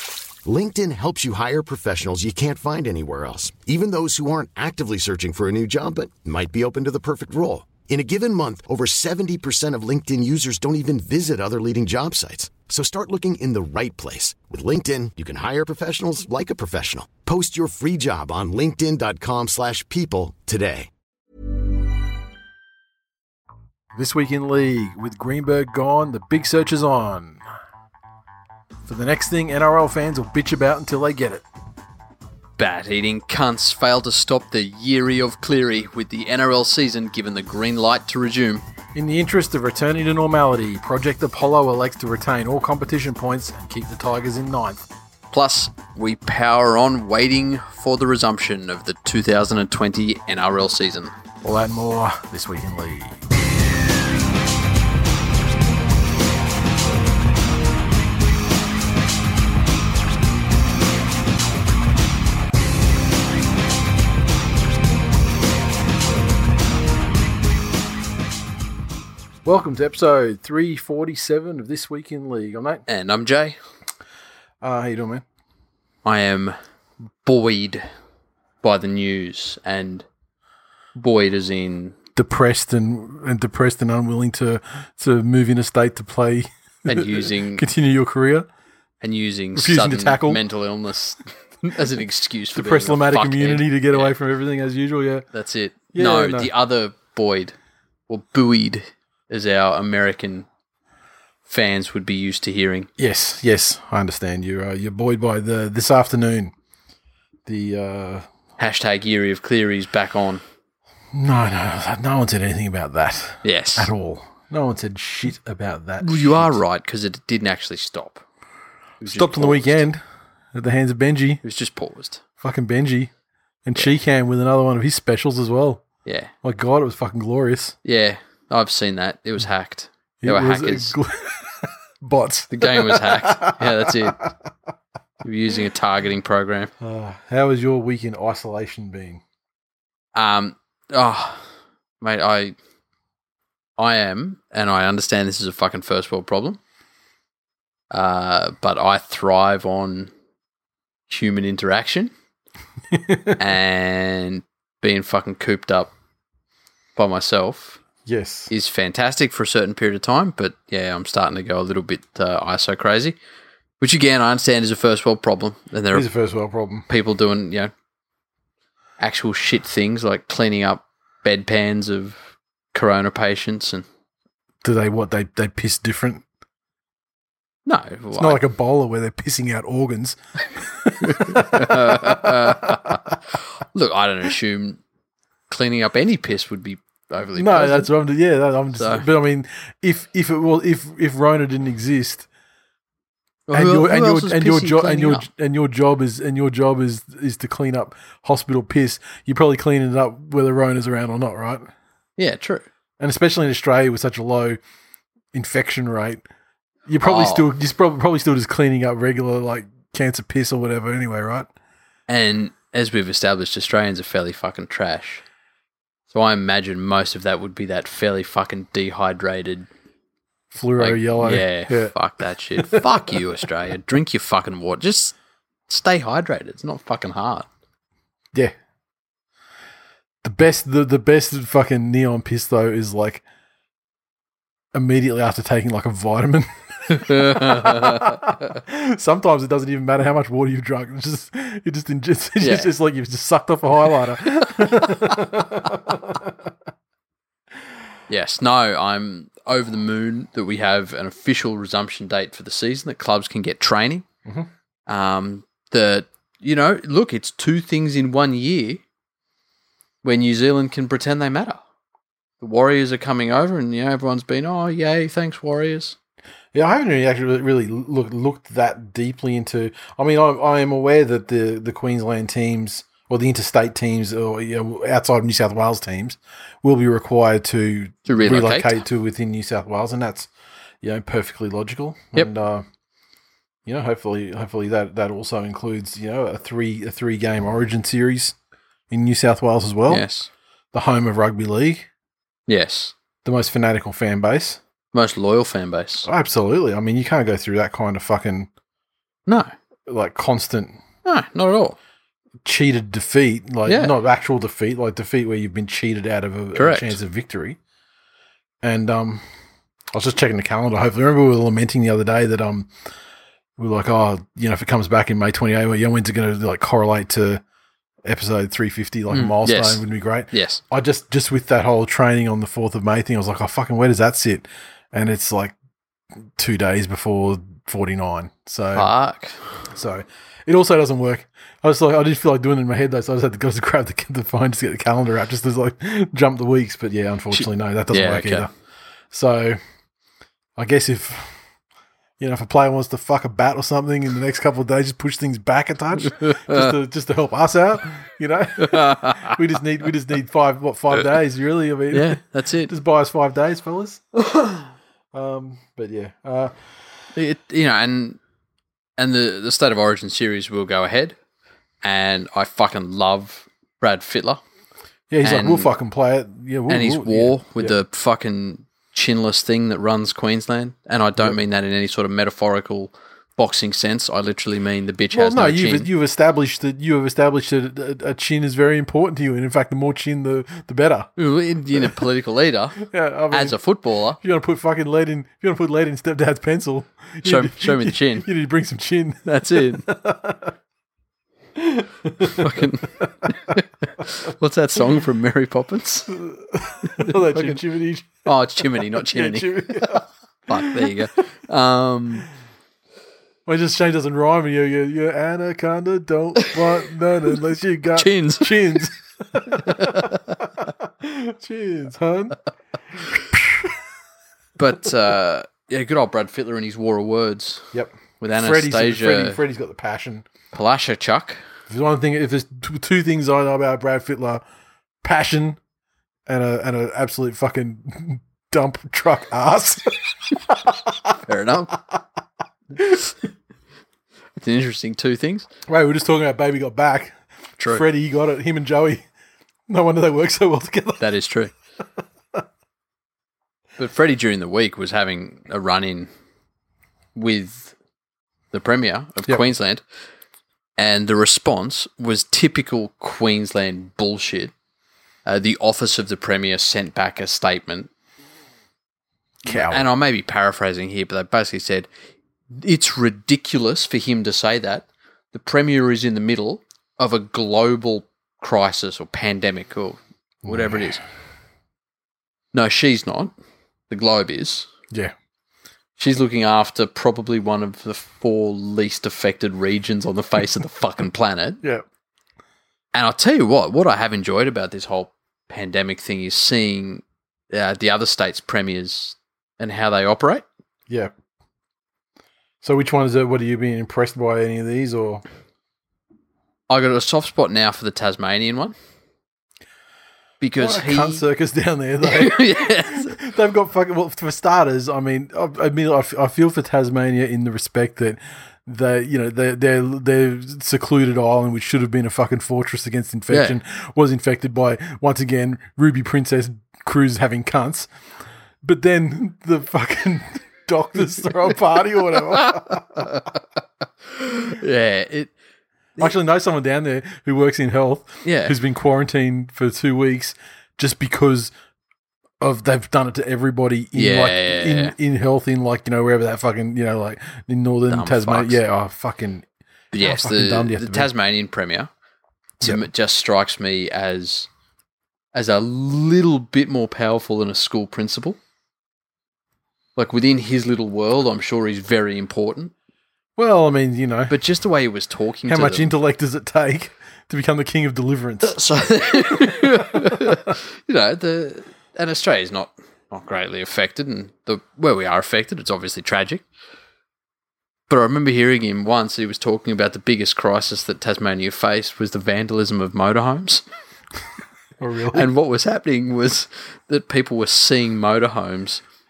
LinkedIn helps you hire professionals you can't find anywhere else, even those who aren't actively searching for a new job but might be open to the perfect role. In a given month, over 70% of LinkedIn users don't even visit other leading job sites. So start looking in the right place. With LinkedIn, you can hire professionals like a professional. Post your free job on linkedin.com/people slash people today. This week in league, with Greenberg gone, the big search is on. For the next thing NRL fans will bitch about until they get it. Bat eating cunts fail to stop the Yeary of Cleary with the NRL season given the green light to resume. In the interest of returning to normality, Project Apollo elects to retain all competition points and keep the Tigers in ninth. Plus, we power on waiting for the resumption of the 2020 NRL season. All that and more this week in league. Welcome to episode 347 of This Week in League. I'm Nate. And I'm Jay. Uh, how you doing, man? I am buoyed by the news, and buoyed as in Depressed and, and depressed and unwilling to, to move in a state to play, and using continue your career. and using Refusing to sudden tackle. mental illness as an excuse for The being a press-lematic fuckhead. immunity to get away from everything as usual, yeah. That's it. Yeah, no, no. the other Boyd or buoyed, as our American fans would be used to hearing. Yes, yes, I understand. You're uh, you're buoyed by the this afternoon. The uh, Hashtag Yeary of Cleary's back on. no, no, no one said anything about that Yes. at all. No one said shit about that. Well, you are right because it didn't actually stop. It was just stopped on the paused. weekend at the hands of Benji, It was just paused. fucking Benji, and she came with another one of his specials as well. Yeah. My God, it was fucking glorious. Yeah. I've seen that. It was hacked. it There were was a hackers. gl- bots. the game was hacked. Yeah, that's it. You were using a targeting program. Uh, how has your week in isolation been? Um, oh, mate, I, I am, and I understand this is a fucking first world problem. Uh, but I thrive on human interaction and being fucking cooped up by myself yes. is fantastic for a certain period of time. But yeah, I'm starting to go a little bit uh, ISO crazy, which again I understand is a first world problem, and there are It's a first world problem. people doing you know actual shit things like cleaning up bedpans of corona patients and Do they what they they piss different? no It's not like a bowler where they're pissing out organs. look I don't assume cleaning up any piss would be overly No, pleasant. that's what I'm. do- Yeah, that- I'm just. So- But I mean, if if it well, if if Rona didn't exist, Well, and who- your who and else is your and your pissing job and cleaning your up? and your job is and your job is is to clean up hospital piss. You're probably cleaning it up whether Rona's around or not, right? yeah true And especially in Australia with such a low infection rate, you're probably Oh. still just probably probably still just cleaning up regular like cancer piss or whatever. Anyway, right? and as we've established Australians are fairly fucking trash so I imagine most of that would be that fairly fucking dehydrated Fluoro Like, yellow. Yeah, fuck that shit. fuck you, Australia. Drink your fucking water. Just stay hydrated. It's not fucking hard. Yeah. The best the, the best fucking neon piss though is like immediately after taking like a vitamin. Sometimes it doesn't even matter how much water you've drunk. It's just it just inge- it's Yeah. just it's like you've just sucked off a highlighter. yes, no, I'm over the moon that we have an official resumption date for the season that clubs can get training. Mhm. Um, the you know, look, it's two things in one year where New Zealand can pretend they matter. The Warriors are coming over, and you know everyone's been, oh yay, thanks Warriors. yeah, I haven't really actually really looked looked that deeply into. I mean, I, I am aware that the the Queensland teams or the interstate teams or you know, outside of New South Wales teams will be required to To relocate. relocate. to within New South Wales, and that's you know perfectly logical. Yep. And uh, you know, hopefully, hopefully that that also includes you know a three a three game Origin series in New South Wales as well. Yes. the home of rugby league, Yes. the most fanatical fan base. Most loyal fan base. Absolutely. I mean, you can't go through that kind of fucking No. like constant No, not at all. cheated defeat, like Yeah. not actual defeat, like defeat where you've been cheated out of a, a Correct. chance of victory. And um, I was just checking the calendar. Hopefully, remember we were lamenting the other day that um, we were like, oh, you know, if it comes back in May twenty eight, well, yeah, when's it going to like correlate to episode three fifty, like a Mm, milestone? yes. Wouldn't be great. Yes. I just just with that whole training on the fourth of May thing, I was like, oh fucking, where does that sit? And it's like two days before forty nine. So Fuck. so it also doesn't work. I was like, I did feel like doing it in my head though, so I just had to go to grab the, the phone just to get the calendar out, just to like jump the weeks. But yeah, unfortunately, no, that doesn't Yeah, work okay. either. So I guess if you know if a player wants to fuck a bat or something in the next couple of days, just push things back a touch, just to just to help us out. You know, we just need we just need five what five days really. I mean, yeah, that's it. just buy us five days, fellas. um, but yeah, uh, it. You know, and and the the state of origin series will go ahead, and I fucking love Brad Fittler yeah, he's like, And- we'll fucking play it. Yeah, we'll, and his we'll- yeah. war with the fucking chinless thing that runs Queensland, and I don't mean that in any sort of metaphorical boxing sense. I literally mean the bitch Well, has no, no you've chin. you've established that you have established that a, a chin is very important to you, and in fact, the more chin, the the better. in a political leader, Yeah, I mean, as a footballer, if you want to put fucking lead in, if you want to put lead in stepdad's pencil, you Show- need- show me the chin. You need to bring some chin. That's it. Fucking. What's that song from Mary Poppins? All that chin, chimney, Oh, it's Chimney, not yeah, Chimney. chimney. Fuck, there you go. Um, Well, it just change doesn't rhyme. and You you you anaconda don't want none unless you got chins. chins. chins, hun. But uh, yeah, good old Brad Fittler and his War of Words Yep. with Freddie's, Anastasia Freddie, Freddie's got the passion. Palashachuk. If there's one thing, if there's t- two things I know about Brad Fittler, passion and a and an absolute fucking dump truck ass. Fair enough. it's an interesting two things. Wait, we were just talking about Baby Got Back. True. Freddie, he got it. Him and Joey. No wonder they work so well together. That is true. But Freddie during the week was having a run in with the Premier of Yep. Queensland, and the response was typical Queensland bullshit. Uh, the office of the Premier sent back a statement, Cow. and I may be paraphrasing here, but they basically said it's ridiculous for him to say that. The Premier is in the middle of a global crisis or pandemic or whatever it is. No, she's not. The globe is. yeah. She's looking after probably one of the four least affected regions on the face of the fucking planet. Yeah. And I'll tell you what, what I have enjoyed about this whole pandemic thing is seeing uh, the other states' premiers and how they operate. Yeah. So which one is it? What are you being impressed by any of these or I got a soft spot now for the Tasmanian one because What a he. cunt circus down there though? Yes. They've got fucking well for starters. I mean, I, I mean, I, f- I feel for Tasmania in the respect that they, you know, they their their secluded island, which should have been a fucking fortress against infection, was infected by once again Ruby Princess Cruise having cunts. But then the fucking doctors throw a party or whatever. yeah, it. I actually know someone down there who works in health Yeah. who's been quarantined for two weeks just because of they've done it to everybody in Yeah, like yeah, in, yeah. in health in like you know wherever that fucking you know like in northern Dumb fucks. Tasmania yeah oh fucking Yes, fucking the, dumb do you have the to be? Tasmanian Premier to m- just strikes me as as a little bit more powerful than a school principal. Like within his little world, I'm sure he's very important. well I mean you know But just the way he was talking, how to much them- intellect does it take to become the king of deliverance so you know the and Australia's not not greatly affected, and the where we are affected, it's obviously tragic. But I remember hearing him once. He was talking about the biggest crisis that Tasmania faced was the vandalism of motorhomes. oh really And what was happening was that people were seeing motorhomes